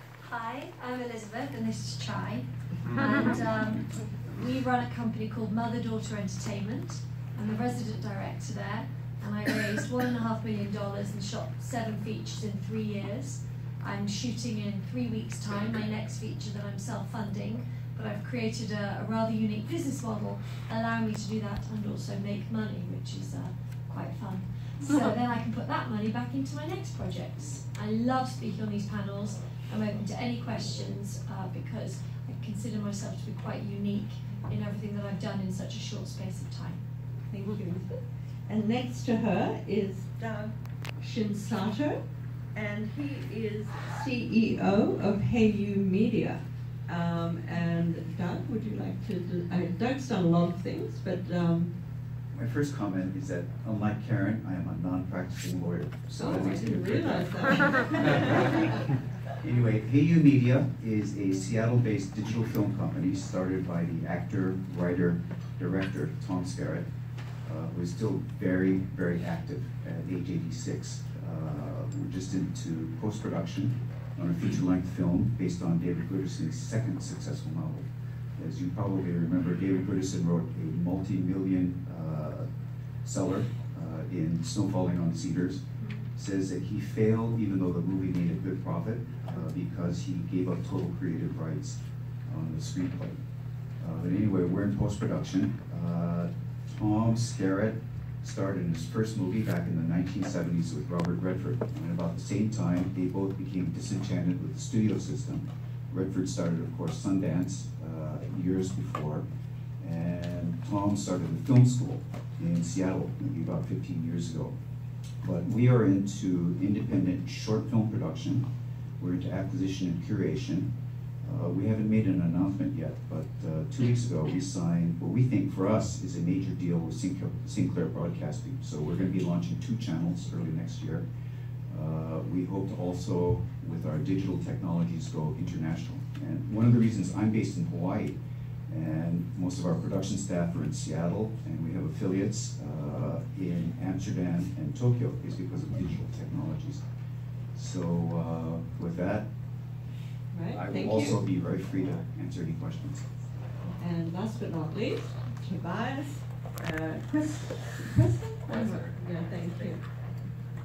Hi, I'm Elizabeth and this is Chai. And um, we run a company called Mother Daughter Entertainment. I'm the resident director there and I raised one and a half million dollars and shot seven features in three years. I'm shooting in three weeks' time my next feature that I'm self-funding, but I've created a, a, rather unique business model allowing me to do that and also make money, which is uh, quite fun. So then I can put that money back into my next projects. I love speaking on these panels. I'm open to any questions uh, because I consider myself to be quite unique in everything that I've done in such a short space of time. Thank you. And next to her is Doug Shinsato, and he is CEO of HeyU Media. Um, and Doug, would you like to? Do, uh, Doug's done a lot of things, but um, my first comment is that unlike Karen, I am a non-practicing lawyer. So oh, I didn't realize that. anyway, HeyU Media is a Seattle-based digital film company started by the actor, writer, director Tom Skerritt uh, who is still very, very active at age 86. Uh, we're just into post-production on a feature-length film based on David Guterson's second successful novel. As you probably remember, David Guterson wrote a multi-million uh, seller uh, in Snow Falling on Cedars. Says that he failed even though the movie made a good profit uh, because he gave up total creative rights on the screenplay. Uh, but anyway, we're in post-production. Tom Skerritt starred in his first movie back in the 1970s with Robert Redford. And about the same time, they both became disenchanted with the studio system. Redford started, of course, Sundance uh, years before, and Tom started the film school in Seattle, maybe about 15 years ago. But we are into independent short film production. We're into acquisition and curation. Uh, we haven't made an announcement yet, but uh, two weeks ago we signed what we think for us is a major deal with Sinclair, Sinclair Broadcasting. So we're going to be launching two channels early next year. Uh, we hope to also, with our digital technologies, go international. And one of the reasons I'm based in Hawaii, and most of our production staff are in Seattle, and we have affiliates uh, in Amsterdam and Tokyo, is because of digital technologies. So uh, with that, Right, I thank will also you. be very free to answer any questions. And last but not least, Tobias, uh, Chris, Kristen? Yeah, thank you.